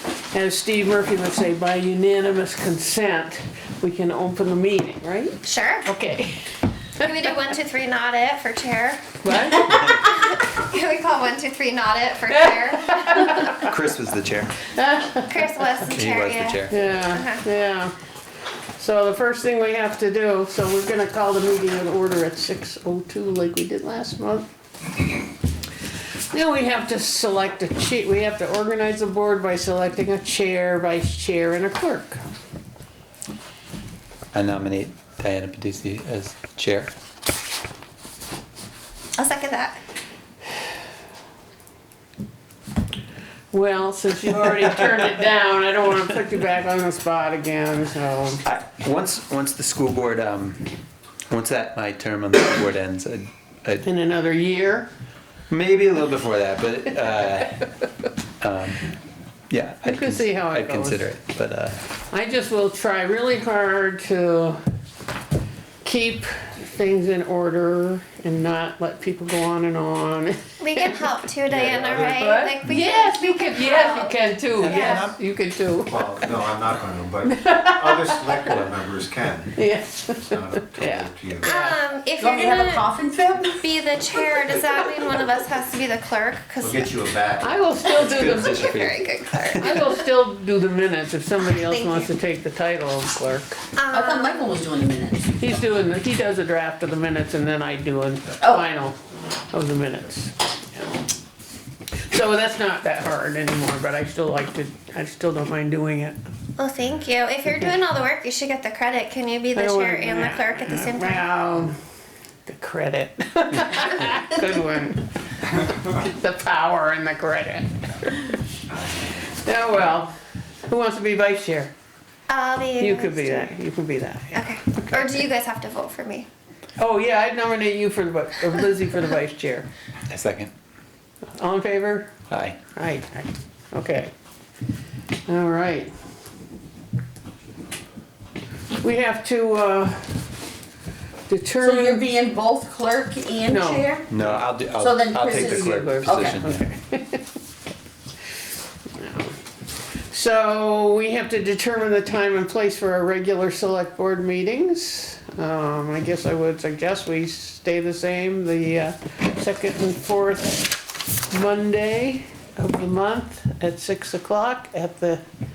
as Steve Murphy would say, by unanimous consent, we can open the meeting, right? Sure. Okay. Can we do one, two, three, not it for chair? What? Can we call one, two, three, not it for chair? Chris was the chair. Chris was the He chair. was the yeah. chair. Yeah, yeah. So the first thing we have to do, so we're gonna call the meeting in order at six oh two like we did last month. Now we have to select a chair, we have to organize the board by selecting a chair, vice chair, and a clerk. I nominate Diana Pedisi as chair. I'll second that. Well, since you already turned it down, I don't wanna put you back on the spot again, so. I, once, once the school board, um, once that, my term on the school board ends, I, I, In another year, maybe a little before that, but, uh, um, yeah. I'd can cons- see how it I'd goes. consider it, but, uh, I just will try really hard to keep things in order and not let people go on and on. We can help too, Diana, right? Like we Yes, can, you can, yes, you can too, Yeah. yes, you can too, Well, no, I'm not going to, but other select board members can. yes. It's not up to Yeah. up to you. Um, if You you're want me to have a gonna coffin fit? be the chair, does that mean one of us has to be the clerk? We'll Because get you a bat. I will still do good the, position you're a for you. very good clerk. Um, I will still do the minutes if somebody else Thank wants to you. take the title of clerk. I thought Um, Michael was doing the minutes. He's doing, the- he does a draft of the minutes and then I do a Oh. final of the minutes. So that's not that hard anymore, but I still like to, I still don't mind doing it. well, thank you. If you're doing all the work, you should get the credit. Can you be the I chair wouldn't- and the clerk at the same time? Well, the credit. Good one. The power and the credit. Oh, well, who wants to be vice chair? I'll be. You could be that, you can be that. yeah. Okay. Or do you guys have to vote for me? Oh, yeah, I'd nominate you for the, vi- or Lizzie for the vice chair. A second. All in favor? Aye. Aye, aye, okay. All right. We have to, uh, So you're determine. being both clerk and No. chair? No, I'll do, I'll, So then I'll Chris take the is- clerk Okay, position. yeah. So we have to determine the time and place for our regular select board meetings. Um, I guess I would suggest we stay the same, the uh, second and fourth Monday of the month at six o'clock at the